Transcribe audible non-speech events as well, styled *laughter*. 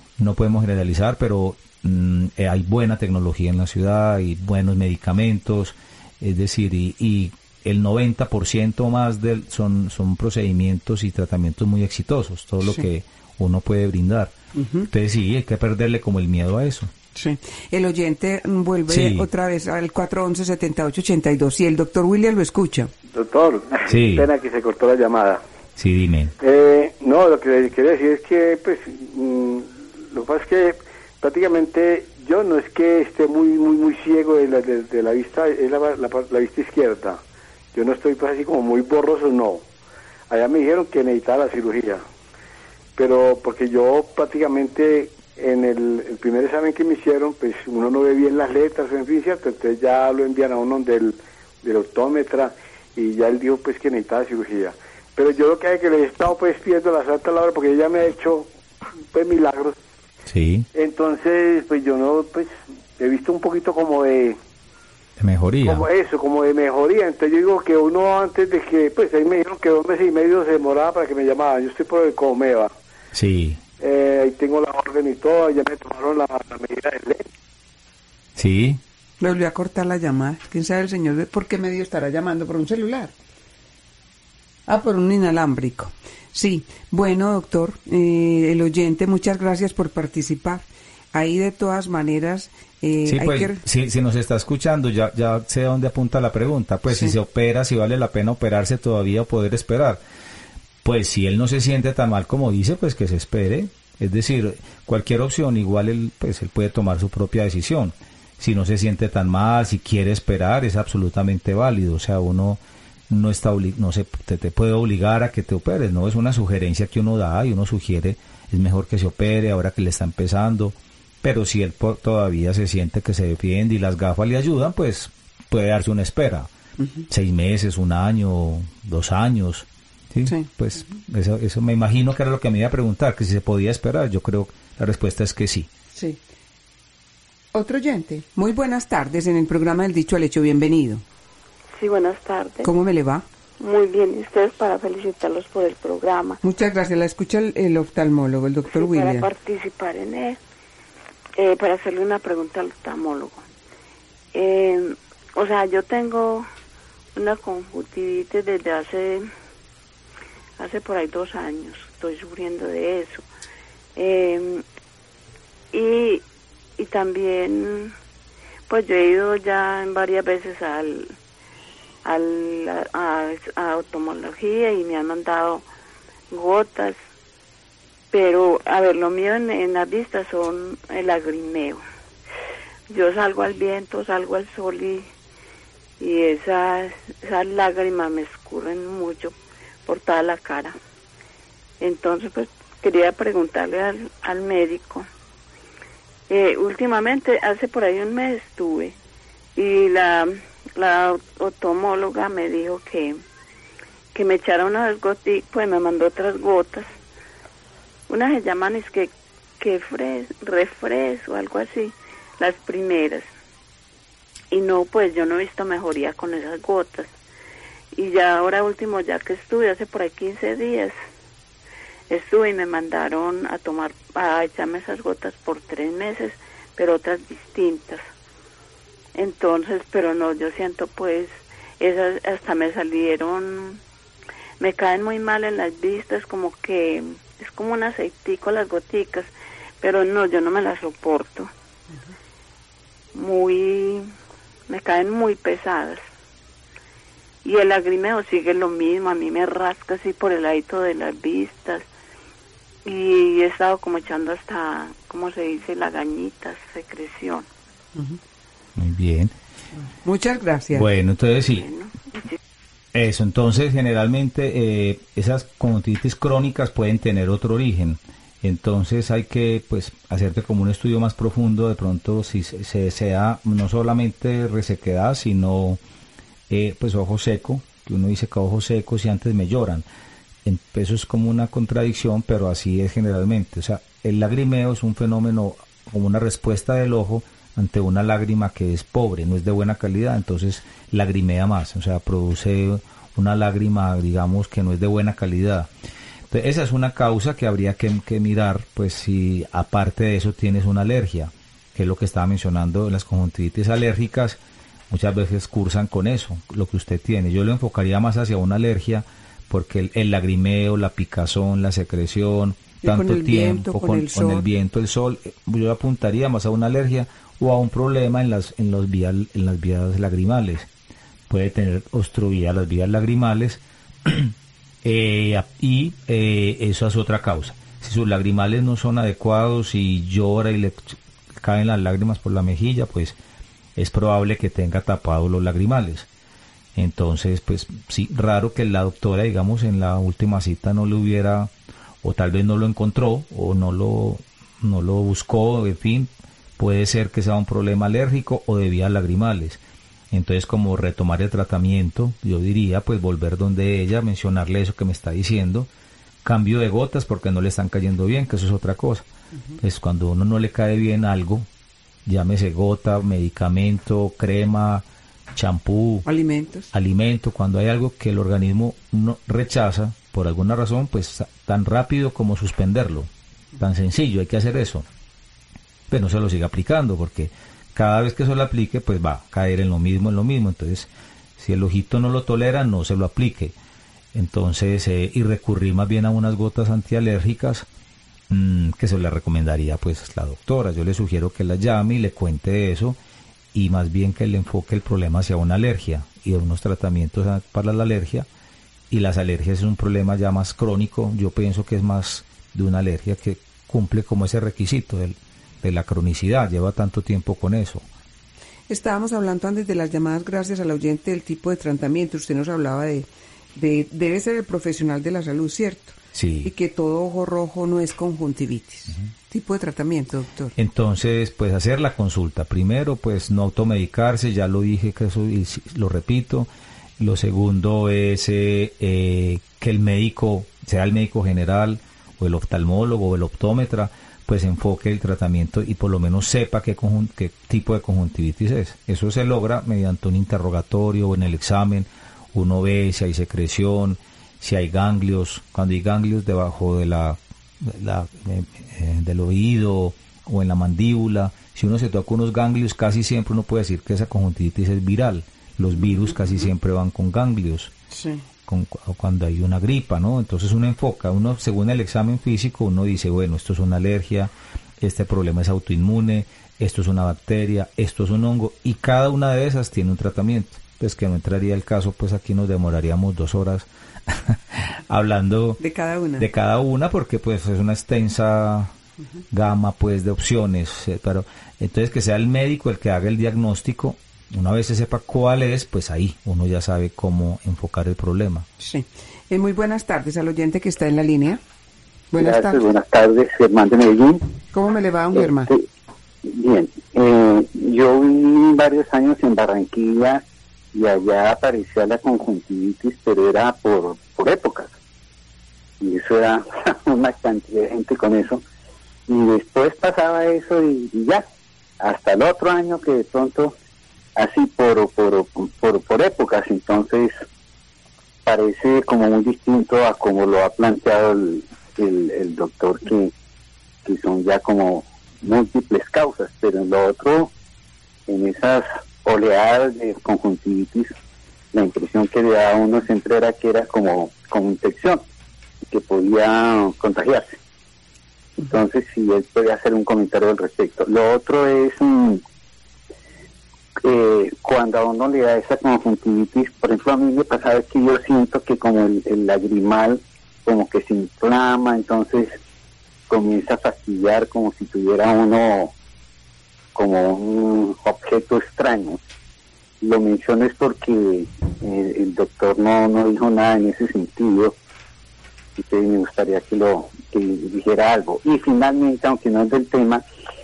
no podemos generalizar, pero mm, eh, hay buena tecnología en la ciudad y buenos medicamentos, es decir, y, y el 90% más del, son, son procedimientos y tratamientos muy exitosos, todo lo que uno puede brindar. Entonces sí, hay que perderle como el miedo a eso. Sí. El oyente mm, vuelve Sí. otra vez al 411-7882 y el doctor William lo escucha. Doctor, Sí. *laughs* pena que se cortó la llamada. Sí, dime. Eh, no, lo que quería decir es que, pues, mm, lo que pasa es que prácticamente yo no es que esté muy muy muy ciego de la, de, la vista, es la, la, la vista izquierda. Yo no estoy pues así como muy borroso, no. Allá me dijeron que necesitaba la cirugía, pero porque yo prácticamente en el, primer examen que me hicieron, pues uno no ve bien las letras, en fin, ¿cierto? Entonces ya lo envían a uno del, del optómetra y ya él dijo pues que necesitaba cirugía. Pero yo lo que hay que le he estado pues pidiendo la Santa Laura porque ella me ha hecho pues milagros. Sí, Entonces pues yo no pues he visto un poquito como de de mejoría. como eso, como de mejoría. Entonces yo digo que uno antes de que pues ahí me dijeron que dos meses y medio se demoraba para que me llamaban. Yo estoy por el Comeva. Sí, Eh, ahí tengo la orden y todo, ya me tomaron la, la medida del ley. sí, Le volvió a cortar la llamada. ¿Quién sabe el señor de por qué medio estará llamando por un celular? Ah, por un inalámbrico. Sí, bueno, doctor, eh, el oyente, muchas gracias por participar. Ahí de todas maneras... Eh, sí, hay pues, que... si, si nos está escuchando, ya, ya sé a dónde apunta la pregunta. Pues Sí. si se opera, si vale la pena operarse todavía o poder esperar. Pues si él no se siente tan mal como dice, pues que se espere. Es decir, cualquier opción, igual él, pues él puede tomar su propia decisión. Si no se siente tan mal, si quiere esperar, es absolutamente válido. O sea, uno no está no se te, te puede obligar a que te operes, no es una sugerencia que uno da y uno sugiere es mejor que se opere ahora que le está empezando, pero si él todavía se siente que se defiende y las gafas le ayudan, pues puede darse una espera, seis meses, un año, dos años, ¿sí? Pues eso, eso me imagino que era lo que me iba a preguntar, que si se podía esperar, yo creo la respuesta es que sí. Sí. Otro oyente. Muy buenas tardes en el programa del Dicho al Hecho. Bienvenido. Sí, buenas tardes. ¿Cómo me le va? Muy bien, y ustedes para felicitarlos por el programa. Muchas gracias. La escucha el, el oftalmólogo, el doctor Sí, para William. participar en él, eh, para hacerle una pregunta al oftalmólogo. Eh, o sea, yo tengo una conjuntivitis desde hace, hace por ahí dos años, estoy sufriendo de eso. Eh, y, y también, pues yo he ido ya en varias veces al, al, a, a oftalmología y me han mandado gotas. Pero a ver lo mío en, en las vistas son el lagrimeo. Yo salgo al viento salgo al sol y, y esas esas lágrimas me escurren mucho por toda la cara. Entonces pues quería preguntarle al, al médico. Eh, últimamente hace por ahí un mes estuve y la la otomóloga me dijo que que me echara unas gotas pues me mandó otras gotas. Unas se llaman es que que fres, refres o algo así las primeras. Y no pues yo no he visto mejoría con esas gotas. Y ya ahora último ya que estuve hace por ahí 15 días estuve y me mandaron a tomar a echarme esas gotas por tres meses pero otras distintas entonces pero no yo siento pues esas hasta me salieron me caen muy mal en las vistas como que es como un aceitico las goticas pero no yo no me las soporto. Muy me caen muy pesadas. Y el lagrimeo sigue lo mismo a mí me rasca así por el ladito de las vistas. Y he estado como echando hasta como se dice lagañitas secreción Muy bien. Muchas gracias. Bueno, entonces sí. Eso, entonces generalmente eh, esas conjuntivitis crónicas pueden tener otro origen. Entonces hay que pues hacerte como un estudio más profundo de pronto si se, se desea no solamente resequedad, sino eh, pues ojo seco, que uno dice que ojos secos y antes me lloran. En- Eso es como una contradicción, pero así es generalmente. O sea, el lagrimeo es un fenómeno como una respuesta del ojo ante una lágrima que es pobre, no es de buena calidad, entonces lagrimea más, o sea, produce una lágrima, digamos, que no es de buena calidad. Entonces, esa es una causa que habría que, que mirar, pues si aparte de eso tienes una alergia, que es lo que estaba mencionando, las conjuntivitis alérgicas muchas veces cursan con eso, lo que usted tiene. Yo lo enfocaría más hacia una alergia, porque el, el lagrimeo, la picazón, la secreción, tanto viento, tiempo con con, el con el viento, el sol, eh, yo apuntaría más a una alergia o a un problema en las en los vías en las vías lagrimales. Puede tener obstruidas las vías lagrimales *clears throat* eh, y eh, eso es otra causa. Si sus lagrimales no son adecuados y llora y le caen las lágrimas por la mejilla, pues es probable que tenga tapados los lagrimales. Entonces, pues sí, raro que la doctora, digamos, en la última cita no le hubiera, o tal vez no lo encontró, o no lo, no lo buscó, en fin, puede ser que sea un problema alérgico o de vías lagrimales. Entonces, como retomar el tratamiento, yo diría, pues volver donde ella, mencionarle eso que me está diciendo, cambio de gotas porque no le están cayendo bien, que eso es otra cosa. Es cuando uno no le cae bien algo, llámese gota, medicamento, crema, champú, alimentos, alimento, cuando hay algo que el organismo no rechaza por alguna razón, pues tan rápido como suspenderlo, tan sencillo, hay que hacer eso. Pero no se lo siga aplicando porque cada vez que se lo aplique, pues va a caer en lo mismo, en lo mismo. Entonces, si el ojito no lo tolera, no se lo aplique. Entonces, eh, y recurrir más bien a unas gotas antialérgicas mm, que se le recomendaría pues la doctora. Yo le sugiero que la llame y le cuente eso y más bien que le enfoque el problema hacia una alergia y unos tratamientos para la alergia. Y las alergias es un problema ya más crónico. Yo pienso que es más de una alergia que cumple como ese requisito de la cronicidad. Lleva tanto tiempo con eso. Estábamos hablando antes de las llamadas gracias al oyente del tipo de tratamiento. Usted nos hablaba de, de debe ser el profesional de la salud, ¿cierto? Sí. Y que todo ojo rojo no es conjuntivitis. Tipo de tratamiento, doctor. Entonces, pues hacer la consulta. Primero, pues no automedicarse, ya lo dije que eso y lo repito. Lo segundo es eh, eh, que el médico, sea el médico general o el oftalmólogo o el optómetra, pues enfoque el tratamiento y por lo menos sepa qué, qué tipo de conjuntivitis es. Eso se logra mediante un interrogatorio o en el examen. Uno ve si hay secreción, si hay ganglios, cuando hay ganglios debajo de la, eh, del oído o en la mandíbula, si uno se toca unos ganglios, casi siempre uno puede decir que esa conjuntivitis es viral. Los virus casi siempre van con ganglios. Con, cuando hay una gripa, ¿no? Entonces uno enfoca, uno según el examen físico, uno dice, bueno, esto es una alergia, este problema es autoinmune, esto es una bacteria, esto es un hongo, y cada una de esas tiene un tratamiento. Pues que no entraría el caso, pues aquí nos demoraríamos dos horas *laughs* hablando de cada una. De cada una, porque pues es una extensa gama pues de opciones, eh, pero entonces que sea el médico el que haga el diagnóstico, una vez se sepa cuál es, pues ahí uno ya sabe cómo enfocar el problema. Sí. Eh, muy buenas tardes al oyente que está en la línea. Buenas tardes. Buenas tardes, Germán de Medellín. ¿Cómo me le va, un Germán? Este, bien, eh, yo viví varios años en Barranquilla y allá aparecía la conjuntivitis, pero era por, por épocas. Y eso era *laughs* una cantidad de gente con eso. Y después pasaba eso y, ya, hasta el otro año que de pronto, así por, por, por, por épocas, entonces parece como muy distinto a como lo ha planteado el, el, doctor, que, que son ya como múltiples causas, pero en lo otro, en esas oleadas de conjuntivitis, la impresión que le da uno siempre era que era como, como infección, que podía contagiarse. Entonces, si él puede hacer un comentario al respecto. Lo otro es mm, eh, cuando a uno le da esa conjuntivitis, por ejemplo, a mí me pasaba que yo siento que como el, lagrimal como que se inflama, entonces comienza a fastidiar como si tuviera uno como un objeto extraño. Lo menciono es porque eh, el doctor no, no dijo nada en ese sentido y me gustaría que lo que dijera algo. Y finalmente, aunque no es del tema,